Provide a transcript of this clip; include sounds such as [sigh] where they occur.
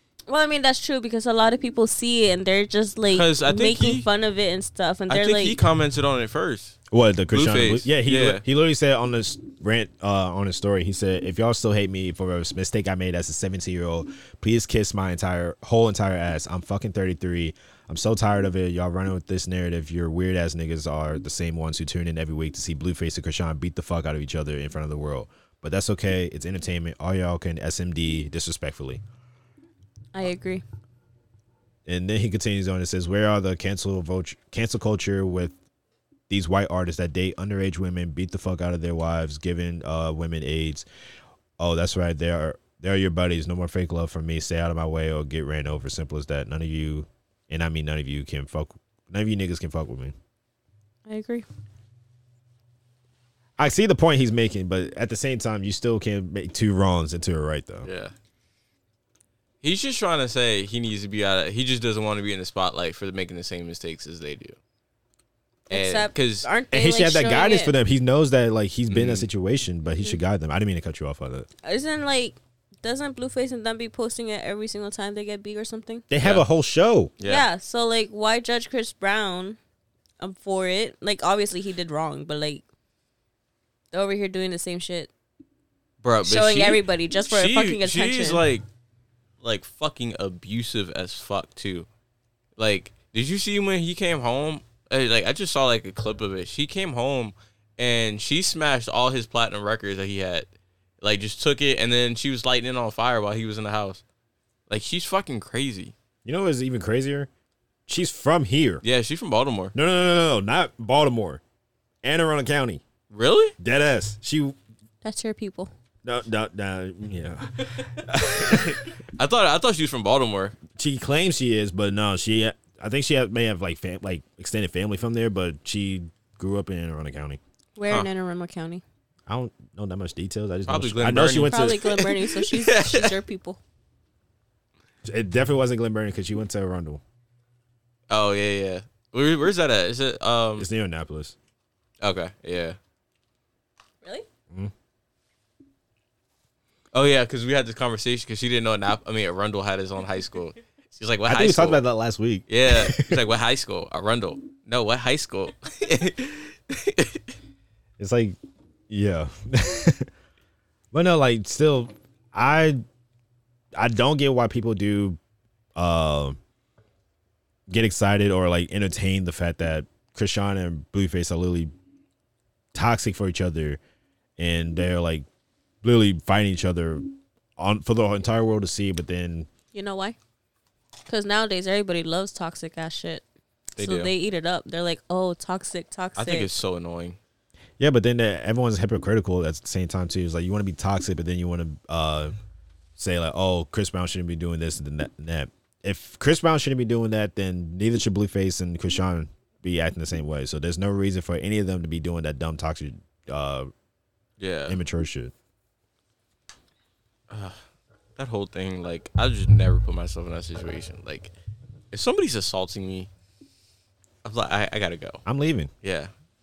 Well, I mean that's true because a lot of people see it and they're just like 'Cause I think making he- fun of it and stuff, and I they're think like, he commented on it first. what the Krishan? Blueface. Yeah, he Yeah. he literally said on this rant uh on his story, he said, "If y'all still hate me for a mistake I made as a 17 year old, please kiss my entire whole entire ass. I'm fucking 33." I'm so tired of it. Y'all running with this narrative. Your weird ass niggas are the same ones who tune in every week to see Blueface and Krishan beat the fuck out of each other in front of the world. But that's okay. It's entertainment. All y'all can SMD disrespectfully. I agree. And then he continues on and says, "Where are the cancel vulture, cancel culture with these white artists that date underage women, beat the fuck out of their wives, giving uh, women AIDS? Oh, that's right. They are they are your buddies. No more fake love from me. Stay out of my way or get ran over. Simple as that. None of you, and I mean none of you, can fuck. None of you niggas can fuck with me. I agree. I see the point he's making, but at the same time, you still can't make two wrongs into a right, though. Yeah, he's just trying to say he needs to be out. of He just doesn't want to be in the spotlight for making the same mistakes as they do. And- Except, cause, aren't they And he like, should have that showing guidance it? Mm-hmm. for them. He knows that like he's been in a situation, but he should guide them. I didn't mean to cut you off on that. Isn't like doesn't Blueface and them be posting it every single time they get beat or something? They have Yeah. a whole show. Yeah. Yeah. so like, why judge Chris Brown um, for it? Like, obviously he did wrong, but like, they're over here doing the same shit, bro, but showing she- everybody just for she- fucking attention. She's like, like fucking abusive as fuck too. Like, did you see when he came home? Uh, Like, I just saw like a clip of it. She came home and she smashed all his platinum records that he had. Like, just took it and then she was lighting it on fire while he was in the house. Like, she's fucking crazy. You know what's even crazier? She's from here. Yeah, she's from Baltimore. No, no, no, no, no, not Baltimore. Anne Arundel County. Really? Dead ass. She. That's your people. No, no, no, yeah. I thought I thought she was from Baltimore. She claims she is, but no, she. I think she have, may have like fam, like extended family from there, but she grew up in Anne Arundel County. Where in Huh. Anne Arundel County? I don't know that much details. I just Probably know she, Glen I know she Burnie. went Probably Glen Burnie. [laughs] So she's she's your people. to. It definitely wasn't Glen Burnie because she went to Arundel. Oh yeah, yeah. Where, where's that at? Is it um? It's near Annapolis. Okay, yeah. Really? Oh yeah, because we had this conversation because she didn't know Nap. I mean, Arundel had his own high school. She's like, "What I high think we school?" talked about that last week. Yeah, she's like, "What high school?" Arundel. No, what high school? It's like, yeah. [laughs] But no, like still, I I don't get why people do um get excited or like entertain the fact that Krishan and Blueface are literally toxic for each other, and they're like literally fighting each other on for the entire world to see. But then You know why? Because nowadays everybody loves toxic ass shit. They so do. they eat it up. They're like, oh, toxic, toxic. I think it's so annoying. yeah, but then that- everyone's hypocritical at the same time too. It's like you want to be toxic, but then you want to uh say like, oh, Chris Brown shouldn't be doing this and then that. And that. If Chris Brown shouldn't be doing that, then neither should Blueface and Krishan be acting the same way. So there's no reason for any of them to be doing that dumb toxic, uh, Yeah. immature shit. that whole thing, like I just never put myself in that situation. Like if somebody's assaulting me, I'm like I, I gotta go. I'm leaving. Yeah.